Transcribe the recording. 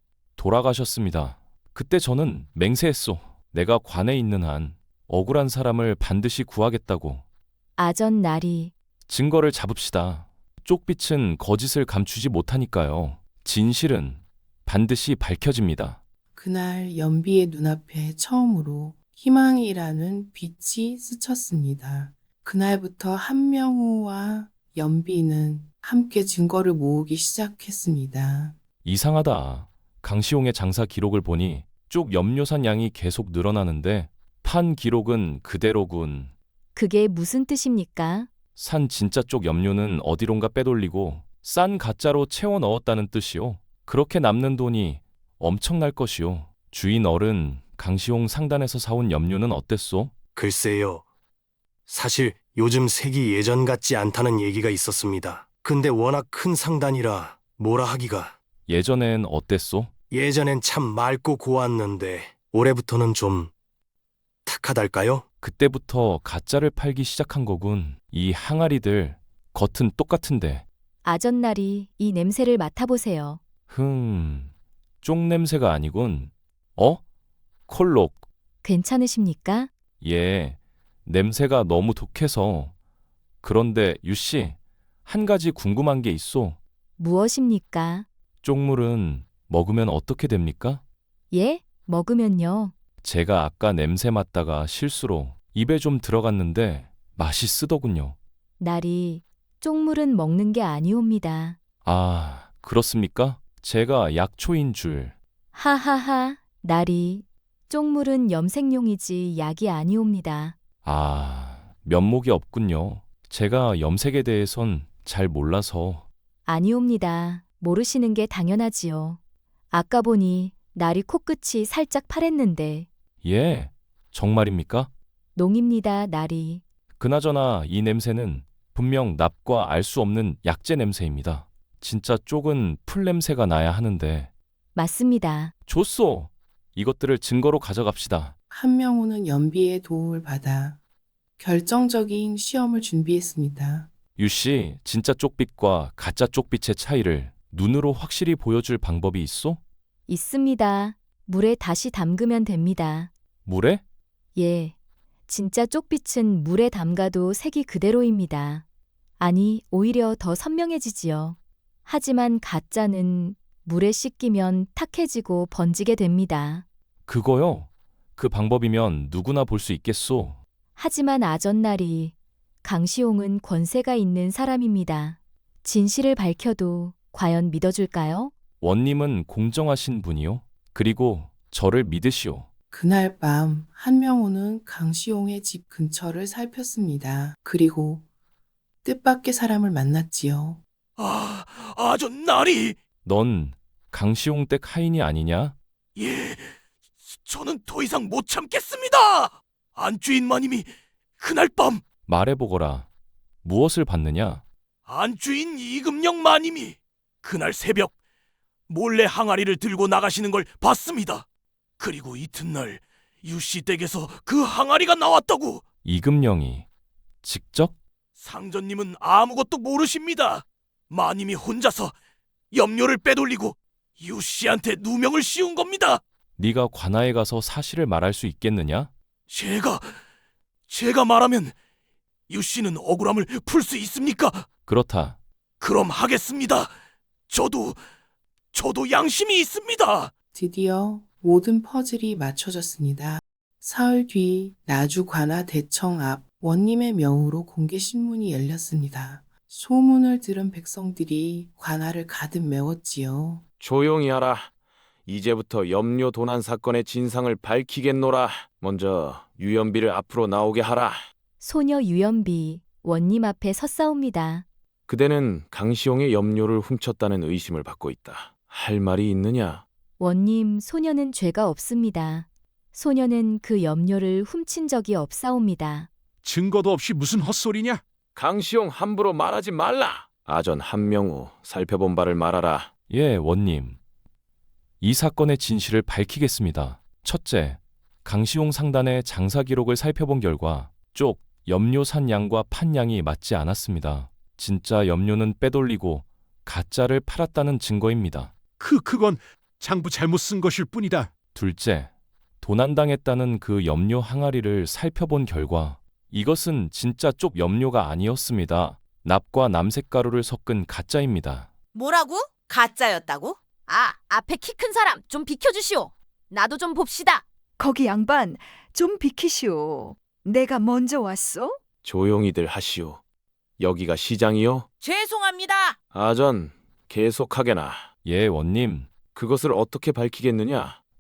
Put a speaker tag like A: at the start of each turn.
A: 돌아가셨습니다. 그때 저는 맹세했소. 내가 관에 있는 한 억울한 사람을 반드시 구하겠다고.
B: 아전 날이
A: 증거를 잡읍시다. 쪽빛은 거짓을 감추지 못하니까요. 진실은 반드시 밝혀집니다.
C: 그날 연비의 눈앞에 처음으로 희망이라는 빛이 스쳤습니다. 그날부터 한명우와 연비는 함께 증거를 모으기 시작했습니다.
A: 이상하다. 강시용의 장사 기록을 보니 쪽 염료산 양이 계속 늘어나는데 판 기록은 그대로군.
B: 그게 무슨 뜻입니까?
A: 산 진짜 쪽 염료는 어디론가 빼돌리고 싼 가짜로 채워 넣었다는 뜻이요. 그렇게 남는 돈이 엄청날 것이요. 주인 어른 강시용 상단에서 사온 염료는 어땠소?
D: 글쎄요. 사실 요즘 색이 예전 같지 않다는 얘기가 있었습니다. 근데 워낙 큰 상단이라 뭐라 하기가.
A: 예전엔 어땠소?
D: 예전엔 참 맑고 고왔는데 올해부터는 좀 탁하달까요?
A: 그때부터 가짜를 팔기 시작한 거군. 이 항아리들 겉은 똑같은데.
B: 아전날이 이 냄새를 맡아보세요.
A: 흠. 쪽 냄새가 아니군. 어? 콜록.
B: 괜찮으십니까?
A: 예. 냄새가 너무 독해서. 그런데 유 씨, 한 가지 궁금한 게 있어.
B: 무엇입니까?
A: 쪽물은 먹으면 어떻게 됩니까?
B: 예? 먹으면요.
A: 제가 아까 냄새 맡다가 실수로 입에 좀 들어갔는데 맛이 쓰더군요.
B: 날이 쪽물은 먹는 게 아니옵니다.
A: 아, 그렇습니까? 제가 약초인 줄.
B: 하하하, 날이 쪽물은 염색용이지 약이 아니옵니다.
A: 아, 면목이 없군요. 제가 염색에 대해선 잘 몰라서.
B: 아니옵니다. 모르시는 게 당연하지요. 아까 보니 날이 코끝이 살짝 파랬는데
A: 예, 정말입니까?
B: 농입니다, 날이.
A: 그나저나 이 냄새는 분명 납과 알 수 없는 약재 냄새입니다. 진짜 쪽은 풀 냄새가 나야 하는데.
B: 맞습니다.
A: 좋소! 이것들을 증거로 가져갑시다.
C: 한명우는 연비의 도움을 받아 결정적인 시험을 준비했습니다.
A: 유씨, 진짜 쪽빛과 가짜 쪽빛의 차이를 눈으로 확실히 보여줄 방법이 있어?
B: 있습니다. 물에 다시 담그면 됩니다.
A: 물에?
B: 예. 진짜 쪽빛은 물에 담가도 색이 그대로입니다. 아니, 오히려 더 선명해지지요. 하지만 가짜는 물에 씻기면 탁해지고 번지게 됩니다.
A: 그거요? 그 방법이면 누구나 볼 수 있겠소.
B: 하지만 아전날이 강시용은 권세가 있는 사람입니다. 진실을 밝혀도 과연 믿어줄까요?
A: 원님은 공정하신 분이요. 그리고 저를 믿으시오.
C: 그날 밤 한명호는 강시용의 집 근처를 살폈습니다. 그리고 뜻밖의 사람을 만났지요.
E: 아, 아전 나리!
A: 넌 강시용 댁 하인이 아니냐?
E: 예, 저는 더 이상 못 참겠습니다! 안주인 마님이 그날 밤
A: 말해보거라. 무엇을 받느냐?
E: 안주인 이금영 마님이 그날 새벽 몰래 항아리를 들고 나가시는 걸 봤습니다. 그리고 이튿날 유씨 댁에서 그 항아리가 나왔다고
A: 이금령이 직접?
E: 상전님은 아무것도 모르십니다. 마님이 혼자서 염료를 빼돌리고 유씨한테 누명을 씌운 겁니다.
A: 네가 관아에 가서 사실을 말할 수 있겠느냐?
E: 제가 제가 말하면 유씨는 억울함을 풀 수 있습니까?
A: 그렇다.
E: 그럼 하겠습니다. 저도 저도 양심이 있습니다.
C: 드디어 모든 퍼즐이 맞춰졌습니다. 사흘 뒤 나주 관아 대청 앞 원님의 명으로 공개 신문이 열렸습니다. 소문을 들은 백성들이 관아를 가득 메웠지요.
D: 조용히 하라.
F: 이제부터 염료 도난 사건의 진상을 밝히겠노라. 먼저 유연비를 앞으로 나오게 하라.
B: 소녀 유연비 원님 앞에 섰사옵니다.
F: 그대는 강시용의 염료를 훔쳤다는 의심을 받고 있다. 할 말이 있느냐?
B: 원님 소녀는 죄가 없습니다. 소녀는 그 염료를 훔친 적이 없사옵니다.
G: 증거도 없이 무슨 헛소리냐?
F: 강시용 함부로 말하지 말라. 아전 한명우 살펴본 바를 말하라.
A: 예, 원님. 이 사건의 진실을 밝히겠습니다. 첫째, 강시용 상단의 장사 기록을 살펴본 결과 쪽 염료 산 양과 판 양이 맞지 않았습니다. 진짜 염료는 빼돌리고 가짜를 팔았다는 증거입니다.
G: 그 그건 장부 잘못 쓴 것일 뿐이다.
A: 둘째, 도난당했다는 그 염료 항아리를 살펴본 결과 이것은 진짜 쪽 염료가 아니었습니다. 납과 남색 가루를 섞은 가짜입니다.
H: 뭐라고? 가짜였다고? 아, 앞에 키 큰 사람 좀 비켜주시오. 나도 좀 봅시다.
I: 거기 양반 좀 비키시오. 내가 먼저 왔어?
F: 조용히들 하시오. 여기가 시장이요?
H: 죄송합니다.
F: 아전 계속하게나.
A: 예, 원님.
F: 그것을 어떻게 밝히겠느냐?